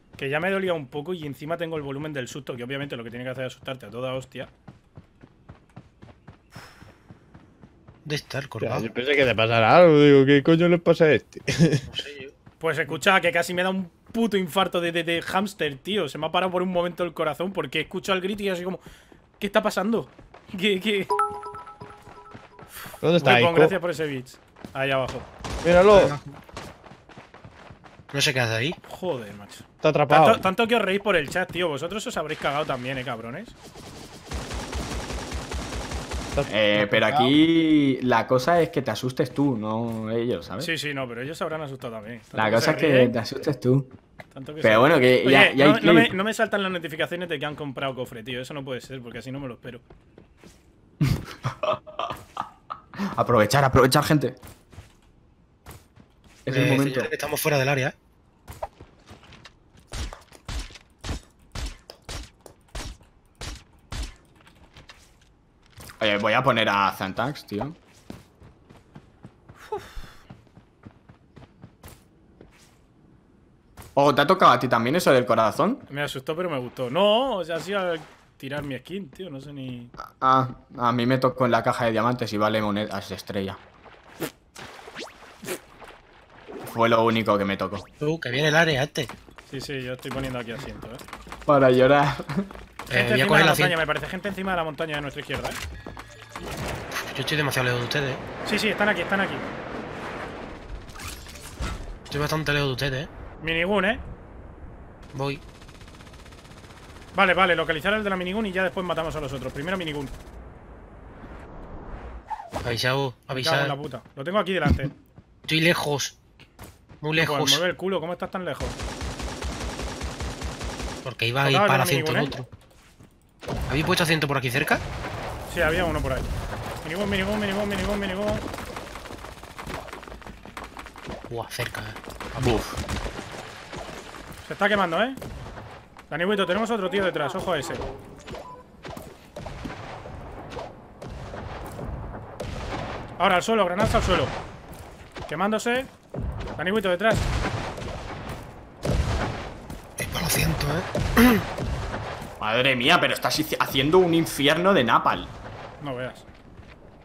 Que ya me dolía un poco y encima tengo el volumen del susto, que obviamente lo que tiene que hacer es asustarte a toda hostia. ¿Dónde está el Ya, colgado? yo pensé que te pasara algo. Digo, ¿qué coño le pasa a este? No sé yo. Pues escucha, que casi me da un puto infarto de, de, de hámster, tío. Se me ha parado por un momento el corazón porque escucho al grito y así como... ¿Qué está pasando? ¿Qué, qué? ¿Dónde está Wipon, Ico? gracias por ese beats. Ahí abajo. Míralo. No sé qué hace ahí. Joder, macho. Está atrapado. Tanto, tanto que os reís por el chat, tío. Vosotros os habréis cagado también, eh, cabrones. Eh, pero aquí la cosa es que te asustes tú, no ellos, ¿sabes? Sí, sí, no, pero ellos se habrán asustado también. Tanto La cosa es que te asustes tú. tanto que Pero se- bueno, que Oye, ya, ya no, hay no me, no me saltan las notificaciones de que han comprado cofre, tío. Eso no puede ser, porque así no me lo espero. Aprovechar, aprovechar, gente. Es el momento. estamos fuera del área, ¿eh? Oye, voy a poner a Zantax, tío. Oh, ¿te ha tocado a ti también eso del corazón? Me asustó, pero me gustó. No, o sea, sido al tirar mi skin, tío. No sé ni. Ah, a mí me tocó en la caja de diamantes y vale monedas de estrella. Fue lo único que me tocó. Uh, que viene el área este. Sí, sí, yo estoy poniendo aquí asiento, eh. Para llorar. Eh, Gente a encima de la montaña, me parece gente encima de la montaña de nuestra izquierda, eh. Yo estoy demasiado lejos de ustedes, ¿eh? Sí, sí, están aquí, están aquí. Estoy bastante lejos de ustedes, ¿eh? Minigun, eh. Voy. Vale, vale, localizar el de la minigun y ya después matamos a los otros. Primero minigun. Avisado, cago en la avisado. puta. Lo tengo aquí delante. Estoy lejos. Muy Pues lejos. mueve el culo, ¿cómo estás tan lejos? Porque iba a ir para la asiento el minigun, otro. ¿Habéis puesto asiento por aquí cerca? Sí, había uno por ahí. Minigun, minigun, minigun, minigun, minigun. Buah, cerca, eh. Buf. Se está quemando, ¿eh? Danibuito, tenemos otro tío detrás, ojo a ese. Ahora al suelo, granadas al suelo. Quemándose. Danibuito detrás. Es para el asiento, eh. Madre mía, pero estás haciendo un infierno de Napal. No veas.